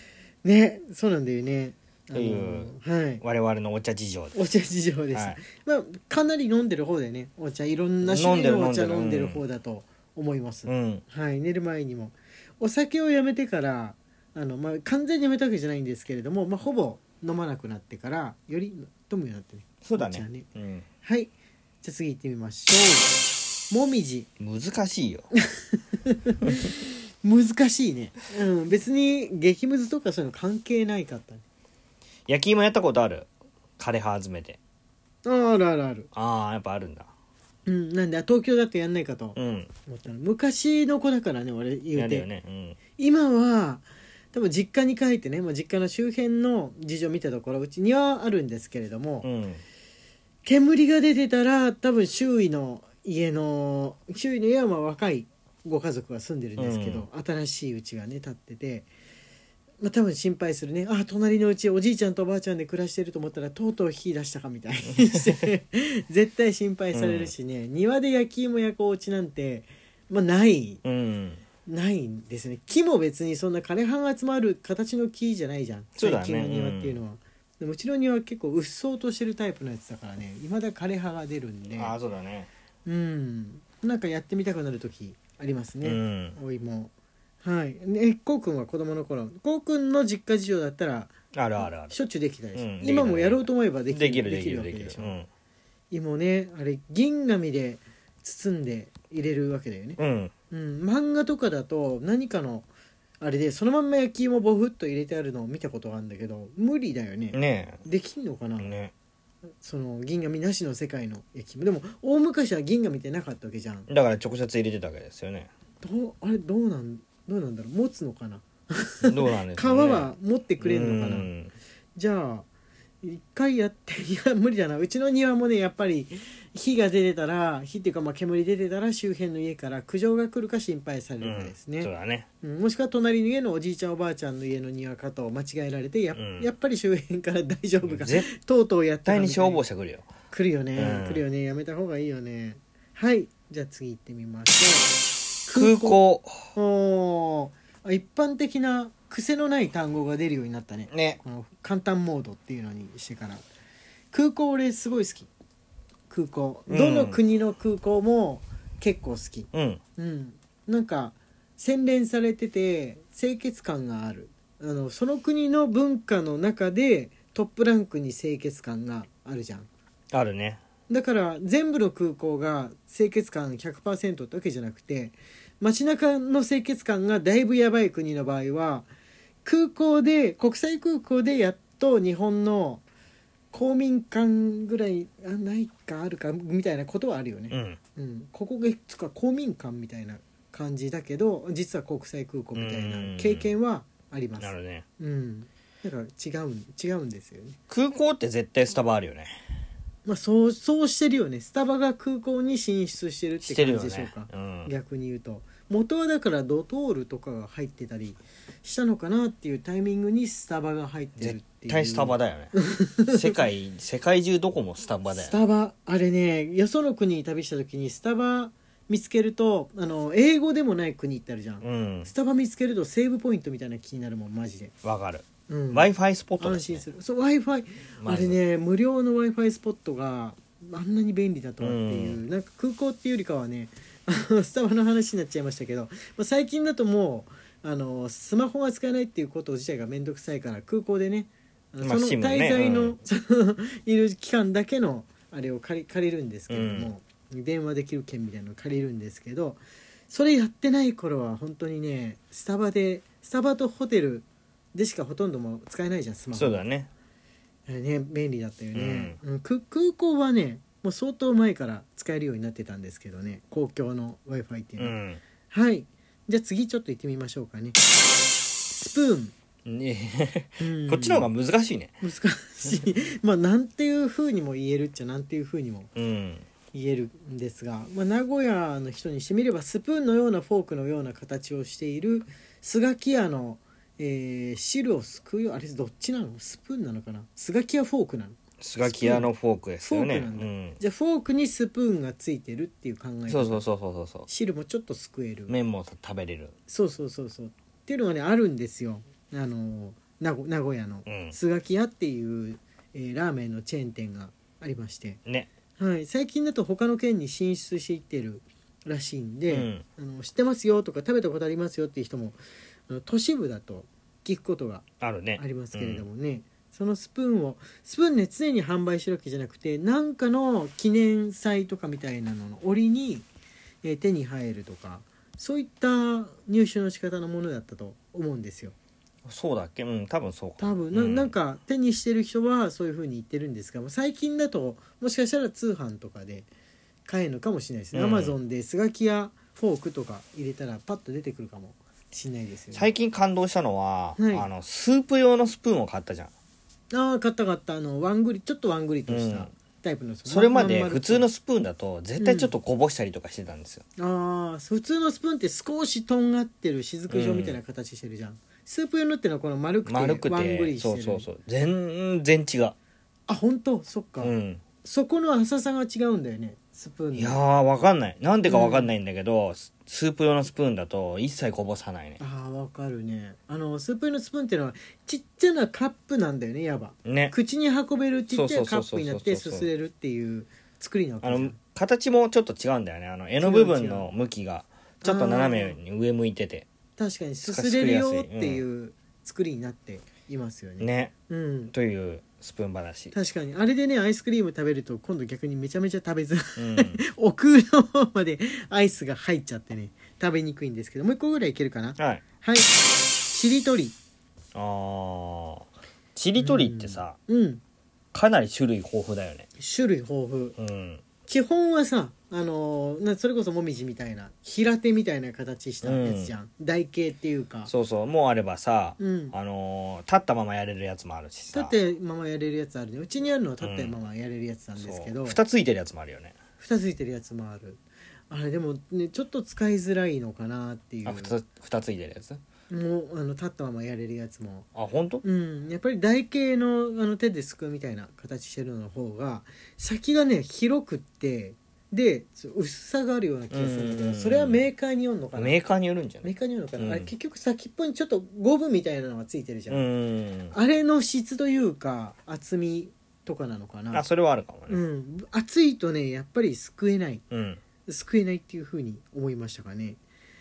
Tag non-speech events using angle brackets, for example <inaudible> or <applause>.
ねそうなんだよねあのっていうはい我々のお茶事情でお茶事情です、はいまあかなり飲んでる方だよねお茶いろんな種類のお茶飲飲んんででるる飲んで方るだと思います、うんはい、寝る前にもお酒をやめてからあの、まあ、完全にやめたわけじゃないんですけれども、まあ、ほぼ飲まなくなってからより飲むようになってねそうだお茶ねうんはいじゃあ次行ってみましょうもみじ難しいよ難しいね、うん、別に激ムズとかそういうの関係ないかったね焼き芋やったことある枯葉集めてあーあるあるある、ああやっぱあるんだうん、なんであ東京だとやんないかとうん思ったの昔の子だからね俺言やうるて、よねうん今は多分実家に帰ってね、まあ、実家の周辺の事情を見たところうち庭あるんですけれども、うん煙が出てたら多分周囲の家の周囲の家はまあ若いご家族が住んでるんですけど、新しいうちがね建ってて、まあ、多分心配するねあ隣のうちおじいちゃんとおばあちゃんで暮らしてると思ったらとうとう火出したかみたいにして <laughs> 絶対心配されるしね、庭で焼き芋焼くお家なんて、まあ、ないうんないんですね木も別にそんな枯葉が集まる形の木じゃないじゃんそ最うだね近の庭っていうのは、でもうちの庭は結構うっそうとしてるタイプのやつだからねいまだ枯葉が出るんでああそうだねうんなんかやってみたくなる時ありますうね、んお芋はいねえこうくんは子供の頃こうくんの実家事情だったらあるあるあるしょっちゅうできたでしょ、うん今もやろうと思えばでできるきるできるわけできでるしうょ、ん芋ねあれ銀紙で包んで入れるわけだよねうんうん、漫画とかだと何かのあれでそのまんま焼き芋ボフっと入れてあるのを見たことがあるんだけど無理だよねねできんのかな、えねその銀紙なしの世界の焼き芋でも大昔は銀紙ってなかったわけじゃんだから直接入れてたわけですよねどうあれどうなんどうなんだろう持つのかなどうなんです皮は持ってくれるのかな、うんじゃあ一回やって <laughs> いや無理だなうちの庭もねやっぱり火が出てたら火っていうかまあ煙出てたら周辺の家から苦情が来るか心配されるかですね、うんそうだねうんもしくは隣の家のおじいちゃんおばあちゃんの家の庭かと間違えられてや,、うんやっぱり周辺から大丈夫か絶とうとうやっ絶た対かみたにい消な防車来るよ来るよね、うん来るよねやめた方がいいよねはいじゃあ次行ってみましょう空港おー一般的な癖のない単語が出るようになったねねこの簡単モードっていうのにしてから空港俺すごい好き空港うんどの国の空港も結構好きうんうん、なんか洗練されてて清潔感があるあのその国の文化の中でトップランクに清潔感があるじゃんあるねだから全部の空港が清潔感100%ってわけじゃなくて街中の清潔感がだいぶやばい国の場合は空港で国際空港でやっと日本の公民館ぐらいあないかあるかみたいなことはあるよねう。うんん、ここがいくつか公民館みたいな感じだけど実は国際空港みたいうんな経験はありますなるねうんだから違うん違うんですよね空港って絶対スタバあるよねまあそうそうしてるよねスタバが空港に進出してるっしててる感よじでしょうねか、うん逆に言うと元はだからドトールとかが入ってたりしたのかなっていうタイミングにスタバが入ってるっ絶ていう対スタバだ <laughs> よね世界世界中どこもスタバだよスねタバあれねよその国に旅した時にスタバ見つけるとあの英語でもない国ってあるじゃんうんスタバ見つけるとセーブポイントみたいな気になるもんマジで、わかるうん w i f i スポットだ安しね心するそう w i f i まあずれね無料の w i f i スポットがあんなに便利だとはっていう、なんか空港っていうよりかはね <laughs> あのスタバの話になっちゃいましたけど、まあ、最近だともうあのスマホが使えないっていうこと自体が面倒くさいから空港でねあのまあそのシ滞ムね在の,、うん <laughs> そのいる期間だけのあれを借り借りるんですけども、電話できる券みたいなの借りるんですけどそれやってない頃は本当にねスタバでスタバとホテルでしかほとんどもう使えないじゃんスマホそうだねあれね便利だったよね、うんく空港はねもう相当前から使えるようになってたんですけどね公共の w i f i っていううのは、んはいじゃあ次ちょっと行ってみましょうかねスプねーン、うんこっちの方が難しいね難しいまあなんていうふうにも言えるっちゃなんていうふうにもうん言えるんですが、まあ、名古屋の人にしてみればスプーンのようなフォークのような形をしているスガキヤの、えー汁をすくうよあれどっちなのスプーンなのかなスガキヤフォークなのスガキ屋のフォークですよねフォークなんだうんじゃあフォークにスプーンがついてるっていう考えそうそうそうそうそうそう汁もちょっとすくえる麺も食べれるそうそうそうそうっていうのがねあるんですよあの名古名古屋のうんスガキ屋っていう、えーラーメンのチェーン店がありまして、ねはい、最近だと他の県に進出していってるらしいんで、うんあの知ってますよとか食べたことありますよっていう人もあの都市部だと聞くことがあるねありますけれどもね、そのスプーンをスプーンね常に販売してるわけじゃなくてなんかの記念祭とかみたいなのの折に、えー手に入るとかそういった入手の仕方のものだったと思うんですようんそうだっけうん多分そうか多分な,、、うんんか手にしてる人はそういう風に言ってるんですがもう最近だともしかしたら通販とかで買えるのかもしれないですね、うん Amazon でスガキやフォークとか入れたらパッと出てくるかもしれないですよね最近感動したのは、はいあのスープ用のスプーンを買ったじゃんああ買った買ったあのワングリちょっとワングリとしうんたタイプの、それままでんまる普通のスプーンだと絶対ちょっとこぼしたりとかしてたんですよ、ああ普通のスプーンって少しとんがってる雫状みたいな形してるじゃん、スープ用のってのはこの丸くて丸くワングてリしてそるうそうそう全然違う、あ本当そっか、うん、そこの浅さが違うんだよねスプーンのいやー分かんないなんでか分かんないんだけど、ススープ用のスプーンだと一切こぼさないねあーわかるねあのスープ用のスプーンっていうのはちっちゃなカップなんだよねやばね口に運べるちっちゃいカップになってそうそうそうそうそうすすれるっていう作りなわけあじゃんの形もちょっと違うんだよねあの柄の部分の向きがちょっと斜めに上向いてて確かにすすれるよっていう作りになっていますよねねうんというスプーン話、確かにあれでねアイスクリーム食べると今度逆にめちゃめちゃ食べづらい <laughs> うん、奥の方までアイスが入っちゃってね食べにくいんですけどもう一個ぐらいいけるかなはいはいしりとりあーちりとりってさ、うんかなり種類豊富だよね種類豊富うん基本はさあのなそれこそもみじみたいな平手みたいな形したやつじゃん、台形っていうかそうそうもうあればさ、うんあのー立ったままやれるやつもあるし立さってままやれるやつあるねうちにあるのは立ってままやれるやつなんですけど、そう蓋ついてるやつもあるよね蓋ついてるやつもあるあれでもねちょっと使いづらいのかなっていうあ蓋蓋ついてるやつあもうあの立ったままやれるやつも本当うんやっぱり台形のあの手ですくうみたいな形してるのの方が先がね広くってでそう薄さがあるような気がするんだけうんうんうどんそれはメーカーによるのかなメーカーによるんじゃなメーいカーによるのかな、うんあれ結局先っぽにちょっとゴムみたいなのがついてるじゃ、うんんあれの質というか厚みとかなのかなあそれはあるかもうねん厚いとねやっぱりすくえないうん救えないっていう風に思いましたかね